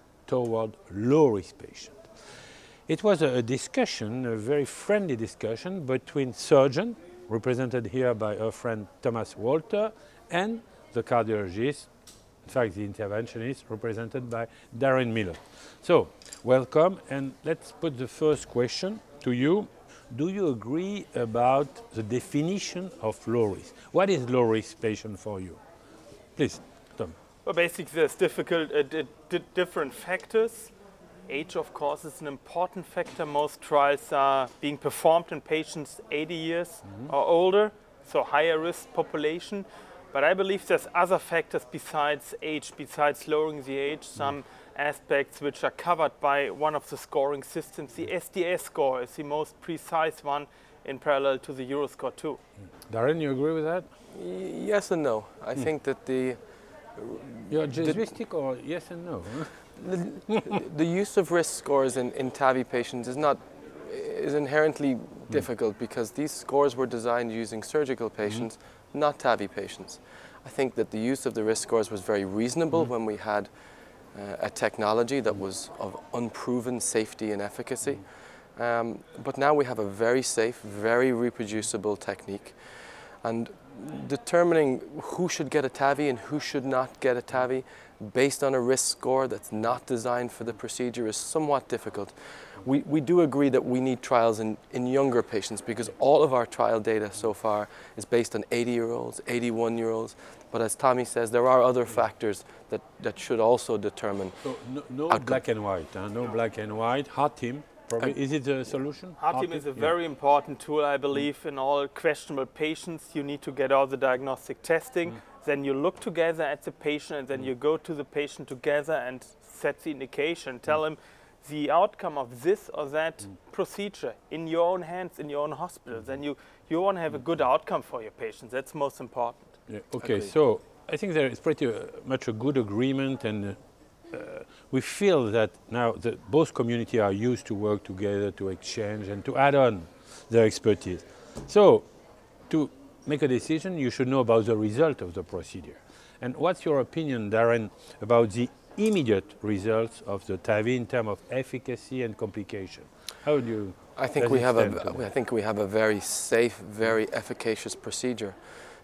toward low-risk patients. It was a discussion, a very friendly discussion between surgeon, represented here by our friend Thomas Walther, and the cardiologist, in fact, the intervention is represented by Darren Mylotte. So, welcome, and let's put the first question to you. Do you agree about the definition of low risk? What is low risk patient for you? Please, Tom. Well, basically, there's difficult, uh, different factors. Age, of course, is an important factor. Most trials are being performed in patients 80 years mm -hmm. or older, so higher risk population. But I believe there's other factors besides age, besides lowering the age, mm. some aspects which are covered by one of the scoring systems. The STS score is the most precise one in parallel to the Euroscore 2. Darren, you agree with that? Yes and no. I mm. think that the... You're Jesuitic or yes and no? the, the, use of risk scores in, in TAVI patients is not is inherently mm. difficult because these scores were designed using surgical patients mm not TAVI patients. I think that the use of the risk scores was very reasonable mm. when we had uh, a technology that was of unproven safety and efficacy. Um, but now we have a very safe, very reproducible technique. And determining who should get a TAVI and who should not get a TAVI based on a risk score that's not designed for the procedure is somewhat difficult. We, we do agree that we need trials in, in younger patients because all of our trial data so far is based on 80 year olds, 81 year olds. But as Tommy says, there are other factors that, that should also determine. So no, no black and white, huh? no black and white. HeartTeam, probably. is it a solution? HeartTeam is a yeah. very important tool, I believe, mm. in all questionable patients. You need to get all the diagnostic testing. Mm. Then you look together at the patient and then mm. you go to the patient together and set the indication. Tell mm. him the outcome of this or that mm. procedure in your own hands, in your own hospital, mm. then you, you want to have a good outcome for your patients. That's most important. Yeah, okay, Agreed. so I think there is pretty uh, much a good agreement and uh, Uh, we feel that now both communities are used to work together, to exchange and to add on their expertise. So to make a decision, you should know about the result of the procedure. And what's your opinion, Darren, about the immediate results of the TAVI in terms of efficacy and complication. How do you? I think we have a. I think we have a very safe, very efficacious procedure.